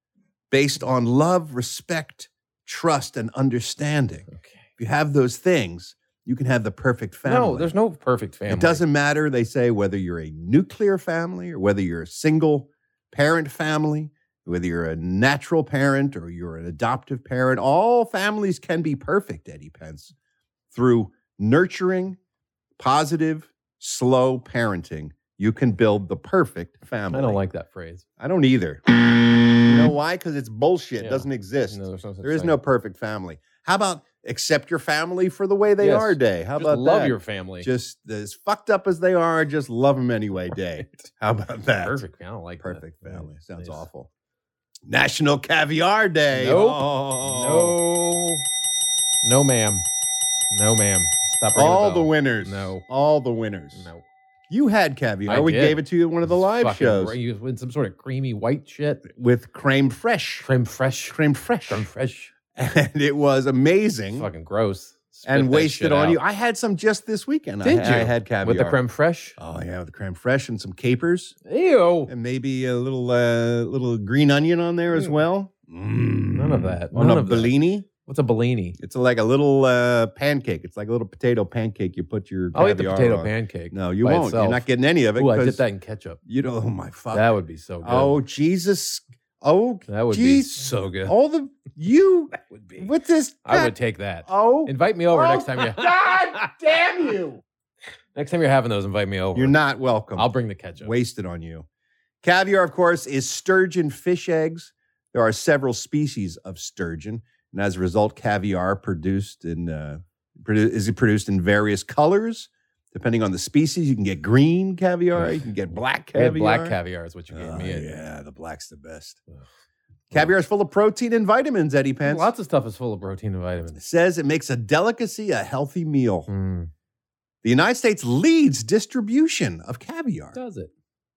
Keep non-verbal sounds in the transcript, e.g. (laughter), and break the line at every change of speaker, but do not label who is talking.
based on love, respect, trust, and understanding.
Okay.
If you have those things, you can have the perfect family.
No, there's no perfect family.
It doesn't matter, they say, whether you're a nuclear family or whether you're a single parent family, whether you're a natural parent or you're an adoptive parent. All families can be perfect, Eddie Pence, through nurturing, positive, slow parenting. You can build the perfect family.
I don't like that phrase.
I don't either. You know why? Because it's bullshit. It
Yeah.
doesn't exist.
No, there's no such
there is
thing.
no perfect family. How about accept your family for the way they
Yes.
are day? How
Just
about
love
that?
your family.
just as fucked up as they are, just love them
(laughs)
anyway. Day. How about that?
perfect. I don't like that.
Perfect family. Sounds
Nice.
awful. National Caviar Day.
Nope.
Oh.
No. No, ma'am. No, ma'am. Stop ringing
All
the,
the
bell.
winners.
No.
All the winners.
No.
You had caviar.
I
we
did.
gave it to you at one of the live
Fucking
shows
ra- You win some sort of creamy white shit.
with creme fresh.
Creme fresh.
Creme fresh.
Creme fresh.
(laughs) And it was amazing
Fucking gross. Spit
and
that
wasted
shit
on
out.
you. I had some just this weekend. I-
Did
I,
you?
had caviar.
With the creme fresh?
Oh, yeah, with the creme fresh and some capers.
Ew.
and maybe a little uh, little green onion on there as
Mm.
well.
None of that.
On
None
a
of that.
bellini,
What's a Bellini?
it's like a little uh, pancake. It's like a little potato pancake. You put your
I'll eat Oh, the
caviar
potato
on.
pancake.
No, you
by
won't.
itself.
You're not getting any of it.
Ooh, I dip
'cause
that in ketchup.
You don't. Oh my fuck.
That would be so good.
oh Jesus. Oh
that would be
geez.
so good.
All the You would be with this.
I would take that.
Oh,
invite me over next time you
God damn you!
next time you're having those. Invite me over.
You're not welcome.
I'll bring the ketchup.
Wasted on you. Caviar, of course, is sturgeon fish eggs. There are several species of sturgeon, and as a result, caviar produced in uh, produ- is produced in various colors depending on the species. You can get green caviar. You can
(laughs)
get black
We
caviar.
had black caviar is what you gave
Oh,
me.
yeah, the black's the best. Caviar is full of protein and vitamins. Eddie Pence
Lots of stuff is full of Mm. protein and vitamins.
says it makes a delicacy a healthy meal.
Hmm.
The United States leads distribution of caviar.
Does it?